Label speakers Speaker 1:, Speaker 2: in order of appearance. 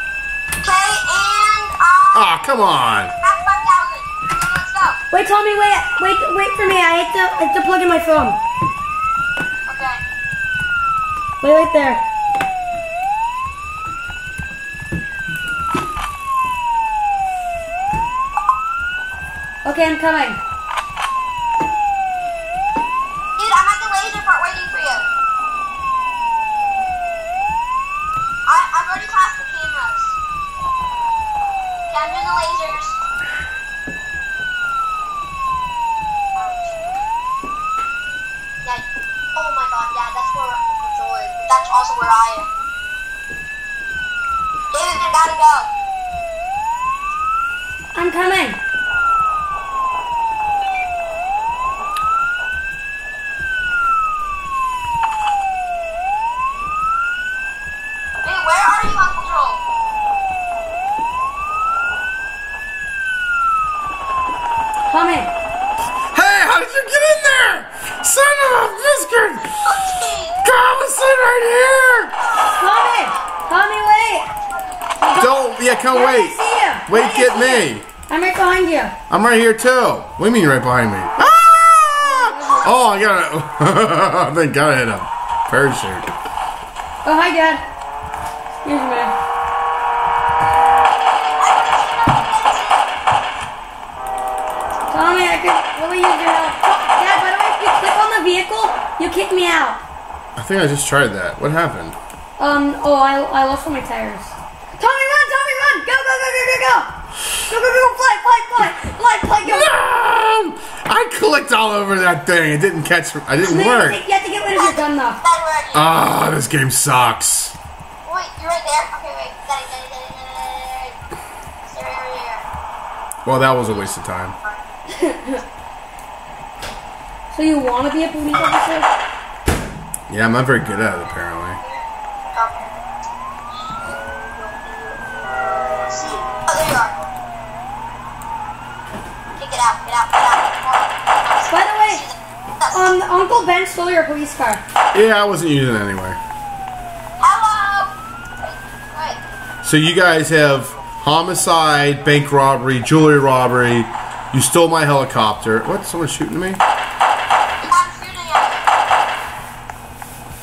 Speaker 1: Okay, and uh,
Speaker 2: Ah, come on.
Speaker 3: Wait, Tommy, wait, wait, wait for me. I have to, I have to plug in my phone.
Speaker 1: Okay.
Speaker 3: Wait right there. Okay, I'm coming.
Speaker 1: Dude, I'm at the laser part waiting for you. I, I've already passed the cameras. Okay, I'm doing the lasers. Yeah. Oh my god, yeah, that's where the control is. That's also where I am. David, I gotta go.
Speaker 3: I'm coming.
Speaker 1: Hey, where are you, Uncle Joel?
Speaker 3: Coming.
Speaker 2: Hey, how did you get in there? Son of a biscuit!
Speaker 1: Okay.
Speaker 2: Come and sit right here.
Speaker 3: Tommy. Tommy, wait.
Speaker 2: Don't. Yeah, come
Speaker 3: I
Speaker 2: wait.
Speaker 3: didn't see you.
Speaker 2: Wait,
Speaker 3: I didn't
Speaker 2: get
Speaker 3: see you.
Speaker 2: me.
Speaker 3: I'm right behind you.
Speaker 2: I'm right here too. What do you mean right behind me? Ah! Oh, I got it. Thank God I hit him. Parachute.
Speaker 3: Oh, hi, Dad. Excuse me. Tommy, I could really use your help. Dad, by the way, if you click on the vehicle, you kick me out.
Speaker 2: I think I just tried that. What happened?
Speaker 3: Um, oh, I, I lost all my tires. Tommy, run! Tommy, run! Go, go, go, go, go, go! Go, go, go, go, fly, fly, fly! Fly, fly, go!
Speaker 2: No! I clicked all over that thing. It didn't catch. I didn't
Speaker 3: You
Speaker 2: work.
Speaker 3: to- You have to get rid of your gun, though.
Speaker 1: Dad, where are you?
Speaker 2: Ah, this game sucks.
Speaker 1: Wait, you're right there? Okay, wait. Daddy, daddy, daddy, daddy, daddy. Stay right over here.
Speaker 2: Well, that was a waste of time.
Speaker 3: So you want to be a police officer?
Speaker 2: Yeah, I'm not very good at it apparently.
Speaker 1: See? Oh, there you are. Okay, get out, get out, get out.
Speaker 3: By the way,
Speaker 1: Yes.
Speaker 3: Um, Uncle Ben stole your police car.
Speaker 2: Yeah, I wasn't using it anyway.
Speaker 1: Hello! Wait, wait.
Speaker 2: So you guys have homicide, bank robbery, jewelry robbery. You stole my helicopter. What? Someone shooting me?
Speaker 1: I'm shooting at you.